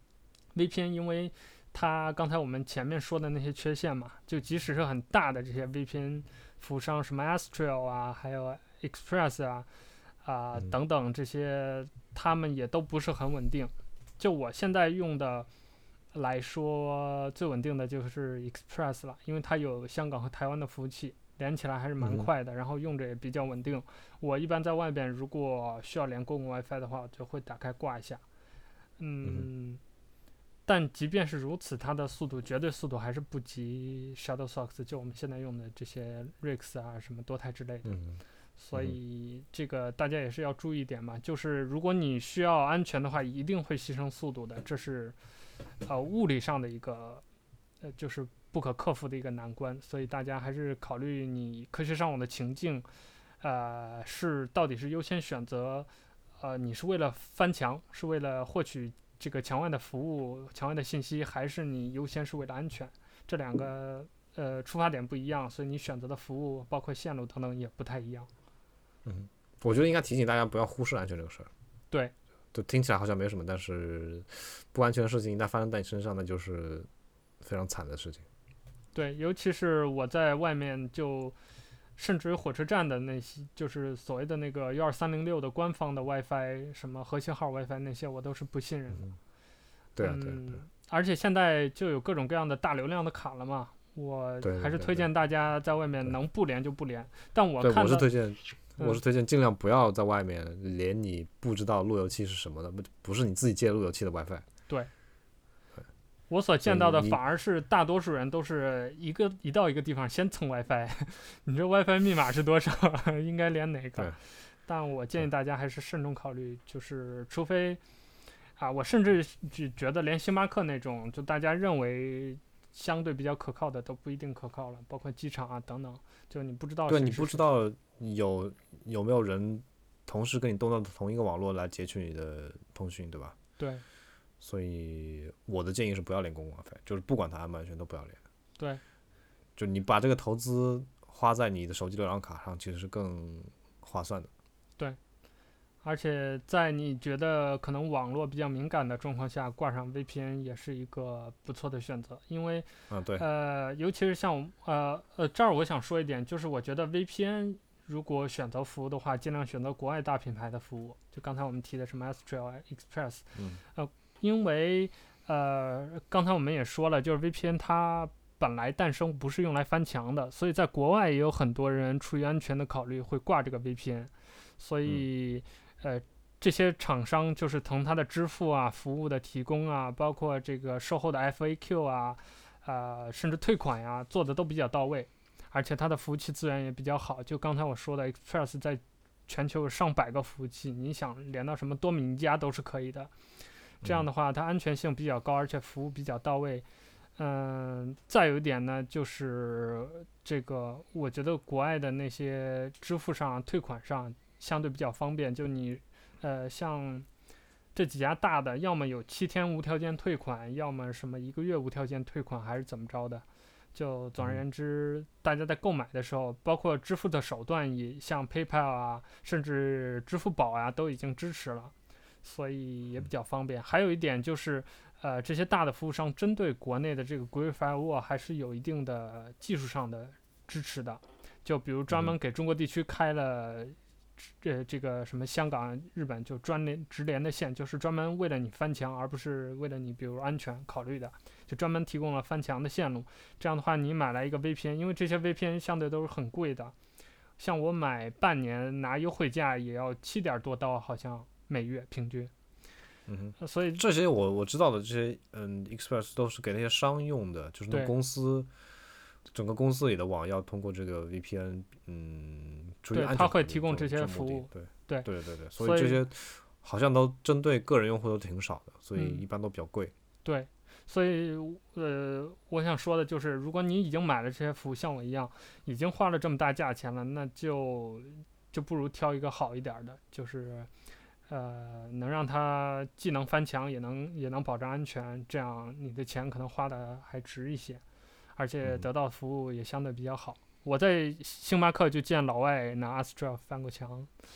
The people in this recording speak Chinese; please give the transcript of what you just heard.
VPN，因为它刚才我们前面说的那些缺陷嘛，就即使是很大的这些 VPN 服务商，什么 Astral 啊，还有 Express 啊，啊、呃、等等这些，他们也都不是很稳定。就我现在用的。来说最稳定的就是 Express 了，因为它有香港和台湾的服务器，连起来还是蛮快的，然后用着也比较稳定。我一般在外边如果需要连公共 WiFi 的话，就会打开挂一下。嗯，但即便是如此，它的速度绝对速度还是不及 Shadowsocks，就我们现在用的这些 Rex 啊什么多台之类的。所以这个大家也是要注意点嘛，就是如果你需要安全的话，一定会牺牲速度的，这是。呃，物理上的一个，呃，就是不可克服的一个难关，所以大家还是考虑你科学上网的情境，呃，是到底是优先选择，呃，你是为了翻墙，是为了获取这个墙外的服务、墙外的信息，还是你优先是为了安全？这两个呃出发点不一样，所以你选择的服务，包括线路等等也不太一样。嗯，我觉得应该提醒大家不要忽视安全这个事儿。对。就听起来好像没什么，但是不安全的事情一旦发生在你身上，那就是非常惨的事情。对，尤其是我在外面，就甚至于火车站的那些，就是所谓的那个幺二三零六的官方的 WiFi，什么核心号 WiFi 那些，我都是不信任的。嗯、对啊，对啊，对啊。而且现在就有各种各样的大流量的卡了嘛，我对对还是推荐大家在外面能不连就不连。但我，看到我是推荐，我嗯是推荐尽量不要在外面连你不知道路由器是什么的，不不是你自己借路由器的 WiFi。对我所见到的反而是大多数人都是一个一到一个地方先蹭 WiFi，你这 WiFi 密码是多少？应该连哪个？但我建议大家还是慎重考虑，就是除非啊，我甚至只觉得连星巴克那种就大家认为相对比较可靠的都不一定可靠了，包括机场啊等等，就你不知道对你不知道有有没有人同时跟你动到同一个网络来截取你的通讯，对吧？对所以我的建议是不要连公共 WiFi，就是不管它安不安全都不要连。对，就你把这个投资花在你的手机流量卡上，其实是更划算的。对而且在你觉得可能网络比较敏感的状况下，挂上 VPN 也是一个不错的选择，因为嗯，对，呃，尤其是像我呃呃这儿我想说一点，就是我觉得 VPN 如果选择服务的话，尽量选择国外大品牌的服务，就刚才我们提的什么 Astral 啊、Express，嗯。因为呃刚才我们也说了，就是 VPN 它本来诞生不是用来翻墙的，所以在国外也有很多人出于安全的考虑会挂这个 VPN，所以。呃，这些厂商就是从它的支付啊、服务的提供啊，包括这个售后的 FAQ 啊，呃，甚至退款呀、啊，做的都比较到位，而且它的服务器资源也比较好。就刚才我说的，Express 在全球有上百个服务器，你想连到什么多米尼加都是可以的。这样的话，它安全性比较高，而且服务比较到位。嗯、呃，再有一点呢，就是这个，我觉得国外的那些支付上、退款上。相对比较方便，就你，呃，像这几家大的，要么有七天无条件退款，要么什么一个月无条件退款，还是怎么着的。就总而言之，大家在购买的时候，包括支付的手段也像 PayPal 啊，甚至支付宝啊，都已经支持了，所以也比较方便。还有一点就是，呃，这些大的服务商针对国内的这个国域 firewall 还是有一定的技术上的支持的，就比如专门给中国地区开了。这这个什么香港、日本就专连直连的线，就是专门为了你翻墙，而不是为了你比如安全考虑的，就专门提供了翻墙的线路。这样的话，你买来一个 VPN，因为这些 VPN 相对都是很贵的，像我买半年拿优惠价也要七点多刀，好像每月平均。嗯哼，所以这些我我知道的这些，嗯，Express 都是给那些商用的，就是那公司。整个公司里的网要通过这个 VPN，嗯，注意安全，它会提供这些服务。对对对对对，所以这些好像都针对个人用户都挺少的，所以一般都比较贵。嗯、对，所以呃，我想说的就是，如果你已经买了这些服务，像我一样已经花了这么大价钱了，那就就不如挑一个好一点的，就是呃，能让它既能翻墙，也能也能保障安全，这样你的钱可能花的还值一些。而且得到服务也相对比较好。嗯、我在星巴克就见老外拿 Astral 翻过墙，